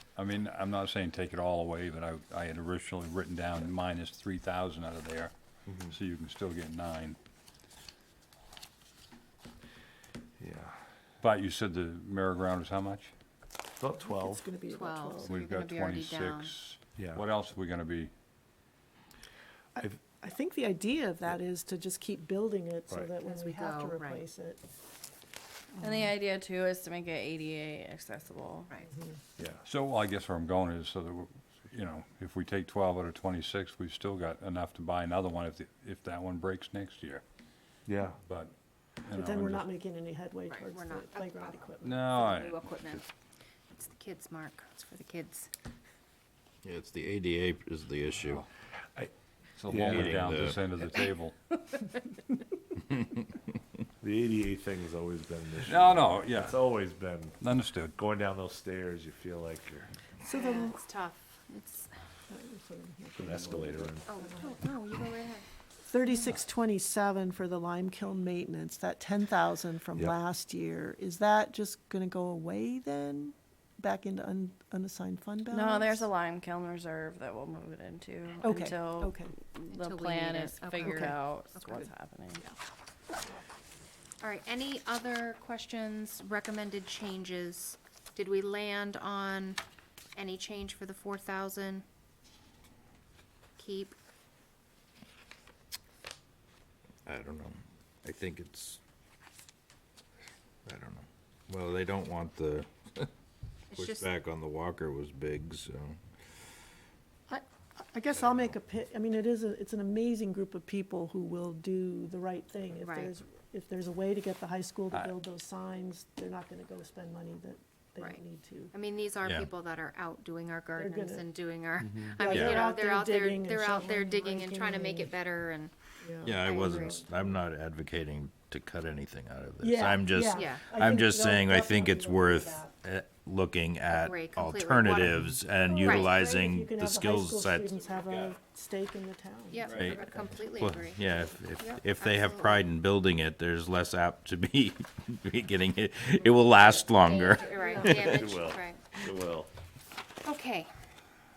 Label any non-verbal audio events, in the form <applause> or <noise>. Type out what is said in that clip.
I mean, I'm not saying take it all away, but I, I had originally written down minus three thousand out of there, so you can still get nine. Yeah, But you said the merry-go-round was how much? about twelve. It's gonna be about Twelve. twelve. So you're We've gonna got be already down. twenty-six. Yeah. What else are we gonna be? I think the idea of that is to just keep building it so Right. that when As we we have to go, right. replace it. And the idea too is to make it ADA accessible. Right. Yeah. So I guess where I'm going is so that, we're- you know, if we take twelve out of twenty-six, we've still got enough to buy another one if, the- if that one breaks next year. Yeah. But, you know, But then I'm we're just- not making any headway Right, towards we're the not. playground equipment. No, the I- New equipment. It's the kids, Mark, it's for the kids. Yeah, it's the ADA is the issue. it's a longer Yeah. down Yeah. this end of the table. The ADA thing's always been an issue. No, no, yeah, It's always been understood. going down those stairs, you feel like you're So the, Yeah, It's tough, it's, an escalator. And oh, no, no, you go right ahead. thirty-six twenty-seven for the lime kiln maintenance, that ten thousand from Yep. last year, is that just gonna go away then? Back into un- unassigned fund balance? No, there's a lime kiln reserve that we'll move it into Okay, until okay. the Until we plan need it. is Okay. figured Okay. out, Okay. what's happening. All right, any other questions, recommended changes? Did we land on any change for the four thousand? Keep, I don't know. I think it's, I don't know. Well, they don't want the it's just, pushback on the Walker was big, so. I, I guess I'll make a pi, I mean, it is, a it's an amazing group of people who will do the right thing. If Right. there's, if there's a way to get the high school to I- build those signs, they're not gonna go spend money that they Right. don't need to. I mean, these are Yeah. people that are out doing our gardens gonna- and doing our, Yeah, I mean, you they're know, out they're there out there, digging and they're out there shoveling, digging and trying to make raking it better and, Yeah, I I agree. wasn't, I'm not advocating to cut anything out of this. Yeah, I'm just, Yeah. I I'm think just they'll saying, I think definitely it's look at worth that. eh, looking at Agree completely. What- alternatives and Right. utilizing You can the have high skill school sets. Students have a stake in the town. yeah, Right. I completely Well, agree. yeah, if, if, Yep, if they have absolutely. pride in building it, there's less apt to be, <laughs> be getting it, it will last longer. You're Right, damage, will. right. it will. Okay.